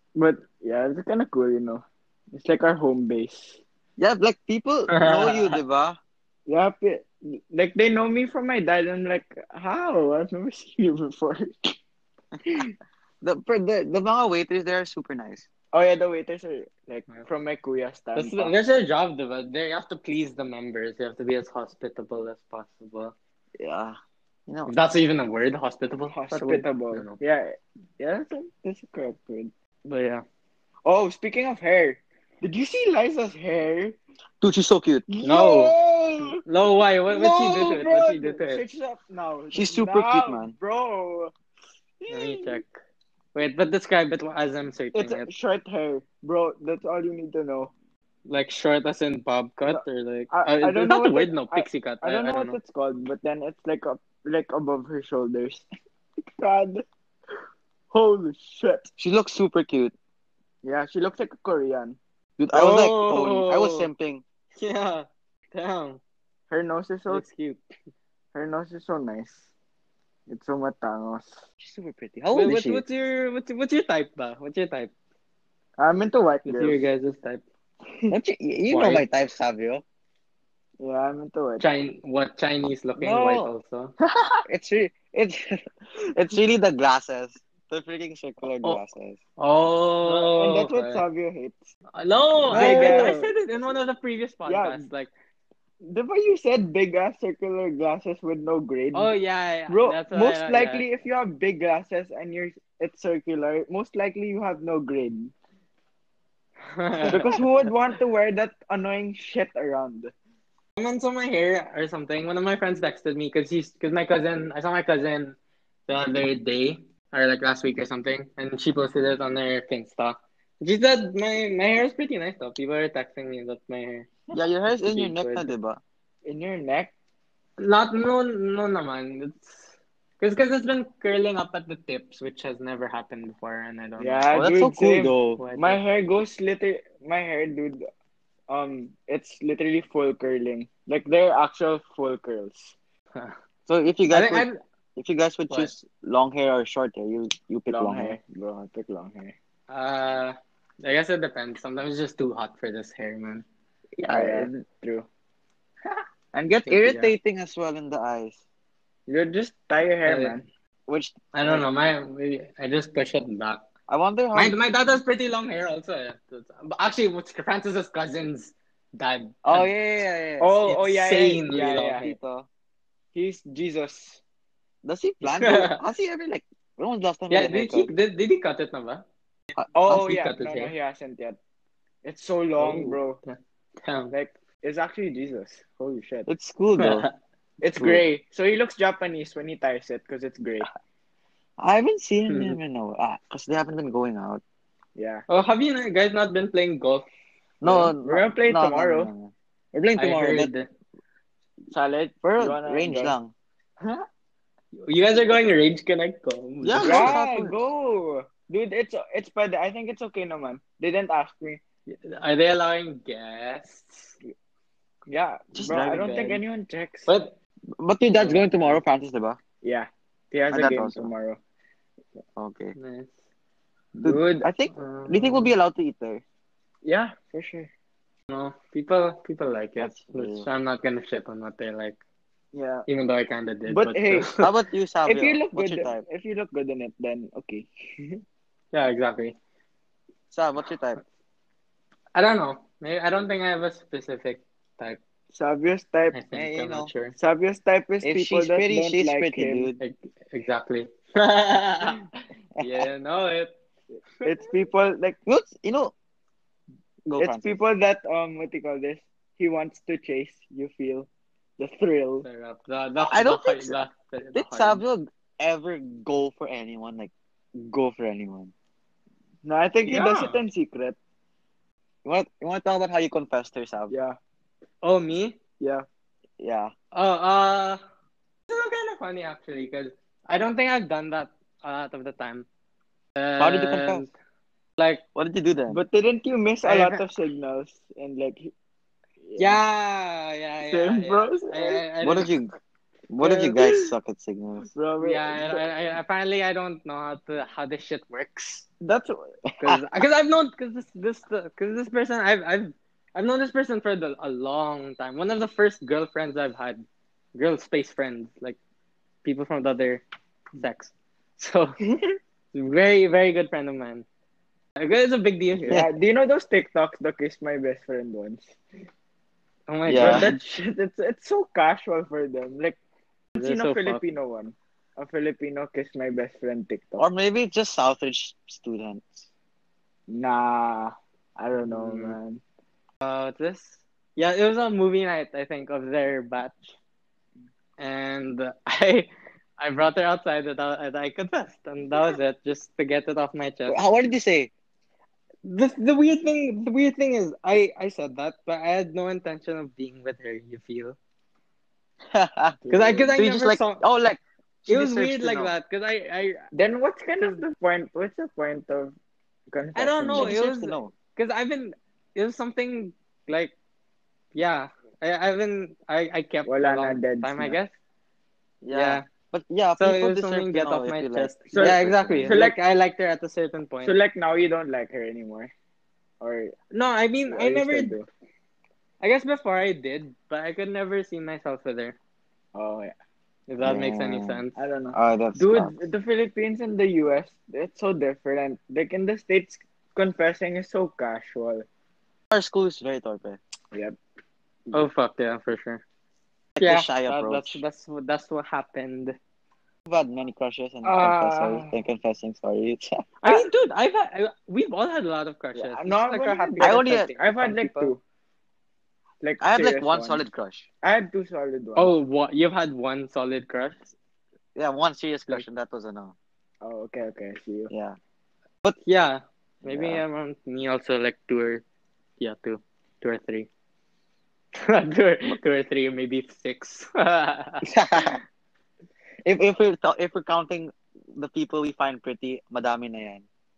But yeah, it's kind of cool, you know. It's like our home base. Yeah, like, people know you, diba? Yeah, pe- like they know me from my dad. I'm like, how? I've never seen you before. The, the, the mga waiters there are super nice. Oh yeah, the waiters are like from my kuya's That's, standpoint. that's their job, diba? They have to please the members. You have to be as hospitable as possible. Yeah. You know, If that's even a word, hospitable. I don't Hospitable. know. Yeah, yeah, that's a, that's a correct word. But yeah. Oh, speaking of hair, did you see Liza's hair? dude, she's so cute. No. No, why? What, what she No, did to it? bro. What she did to it? Switch it up now. She's super Now, cute, man. Bro. Let me check. Wait, but describe it as I'm searching It's it. short hair, bro. That's all you need to know. Like short as in bob cut or like I- uh, I don't know not the what word it- no I- pixie cut. I don't know what it's called, but then it's like up, like above her shoulders. God, holy shit! She looks super cute. Yeah, she looks like a Korean. Dude, I was like, Oh. oh, I was simping. Yeah. Damn. Her nose is so Looks cute. her nose is so nice. It's so matangos. She's super pretty. How old Wait, is what, she? what's your what's, what's your type ba? What's your type? I'm into white What's your girls. guys' type? Don't you you Why? know my type, Savio. Yeah, I'm into white. Chin- what Chinese looking No. white also. It's re- it's it's really the glasses, the freaking circular Oh. glasses. Oh, and that's what okay. Savio hates. No, I, No. get- I said it in one of the previous podcasts. Like, The way you said big ass circular glasses with no grade. oh yeah, yeah Bro, that's what most I- yeah. likely if you have big glasses and you're it's circular, most likely you have no grade. Because who would want to wear that annoying shit around? comments on my hair or something. One of my friends texted me because he's because my cousin. I saw my cousin the other day or like last week or something, and she posted it on her Insta. She said my my hair is pretty nice though. People are texting me that my hair. Yeah, your hair's in your Big neck na, bird. diba? In your neck? Not no no naman. It's because because it's been curling up at the tips, which has never happened before, and I don't know. Oh, Yeah, that's dude, so cool same. though. why My that- hair goes liter my hair dude um it's literally full curling. Like they're actual full curls. So if I you guys think would, I'm- if you guys would What? choose long hair or short hair, you you pick long, Long hair. hair. Bro, I pick long hair. Uh, I guess it depends. Sometimes it's just too hot for this hair, man. Yeah, yeah, true. And get Thank you, yeah. irritating as well in the eyes. You just tie your hair, Uh, man. Which I don't know. My I just push it back. I wonder how My my dad has pretty long hair also. Yeah. That's- But actually, what's Francis's cousin's dad? Oh yeah, yeah, yeah. Oh, oh yeah, yeah, Insanely yeah, long yeah. hair. Tito. He's Jesus. Does he plan to has he ever like when was the last time Yeah, he had a did he haircut? did, did he cut it na ba? Oh Has he yeah, cut his no, no, hair? he hasn't yet. It's so long, Oh. bro. Damn. Like it's actually Jesus. Holy shit. uh, It's cool though. It's True. gray. So he looks Japanese when he ties it because it's gray. I haven't seen Mhm. him in a while because they haven't been going out. Yeah. oh, have you guys not been playing golf? No, Yeah. We're gonna play no, no, tomorrow. no, no, no. We're playing I tomorrow. heard but Salad. we're you wanna range enjoy? lang. you guys are going to Range Connect. oh. Yeah, That's- man. Yeah, go. Dude, it's it's pwede. I think it's okay naman. They didn't ask me. Are they allowing guests? Yeah. Just bro, I driving don't think then. anyone checks. But But your dad's going tomorrow, Francis, diba? yeah. He has My a dad game also. tomorrow. Okay. nice. Dude. I think. uh, Do you think we'll be allowed to eat there? Yeah, for sure. No, people people like it. That's Which true. I'm not gonna shit on what they like, Yeah. even though I kind of did. But hey, How about you, Savio? If you look what's good your type? if you look good in it, then okay. yeah, exactly. Sav, what's your type? I don't know. Maybe, I don't think I have a specific type. Savio's type I think Eh, you I'm know. not sure. Savio's type is If people she's that pretty, don't she's like pretty, him. dude. Ex- Exactly. yeah, know it. It's people like You know, you know go it's Francis. people that um what do you call this? He wants to chase. You feel the thrill. The, the, I don't the, think so. the, the, Did Savio ever go for anyone? Like, go for anyone? No, I think Yeah. he does it in secret. You want, you want to talk about how you confessed to yourself? Yeah, Oh me? yeah. Yeah. Oh uh, this is kind of funny actually because I don't think I've done that a lot of the time. How did you And, confess? Like What did you do then? But didn't you miss a I- lot of signals and like? yeah, yeah, yeah. Same, yeah. bro. I, I, I didn't- what did you? What did you Uh, guys suck at signals? Bro, wait, Yeah, I, I, I, apparently I don't know how to how this shit works. that's because Ah. I've known because this this because this person I've I've I've known this person for the, a long time. One of the first girlfriends I've had, girl space friends, like people from the other sex. So very very good friend of mine, Okay, It's a big deal here. Yeah. Do you know those TikToks, the kiss my best friend ones? Oh my Yeah. Bro, god. that shit, it's, it's so casual for them. Like, I've They're seen so a Filipino one. A Filipino kiss my best friend TikTok. Or maybe just Southridge students. Nah, I don't know, Mm. man. Uh, this? Yeah, it was a movie night, I think, of their batch. And I I brought her outside and I, and I confessed. And that was it, just to get it off my chest. How, what did you say? The, the weird thing the weird thing is I, I said that, but I had no intention of being with her, you feel? Because I, cause I So you never just like, saw... oh, like, she It was deserves weird to like know. that, because I, I, Then what's kind of the point? What's the point of confessing? I don't know, it She that? deserves was- to know. because I've been it was something like yeah I, I've been I, I kept Wala a na, long deads time I na. guess Yeah. But yeah, so it people was deserve to something get know off if my you like. chest So- yeah exactly so like, like- I liked her at a certain point So like now you don't like her anymore, or no I mean or I you never still do? I guess before I did but I could never see myself with her Oh yeah, if that makes any Yeah. sense I don't know. Oh, that's Dude, tough. the Philippines and the US, it's so different. Like in the States, confessing is so casual. Our school is very torpe. oh fuck yeah for sure Like yeah the shy that- approach. that's that's what that's what happened I've had many crushes Uh, and, Ah. confessors and confessing stories. I mean dude I've had I, we've all had a lot of crushes Yeah, It's no, just like a I've only had- happy accepting I only Uh, I've had some like people. two. Like I have like serious one ones. solid crush. I had two solid ones. oh what you've had one solid crush Yeah, one serious crush, and that was a no. Oh, okay, okay, I see you. Yeah. Yeah, maybe Yeah. I'm on me also like two or yeah two, two or three, two, or, two or three, maybe six. if if we're ta- if we're counting the people we find pretty, madami na yan.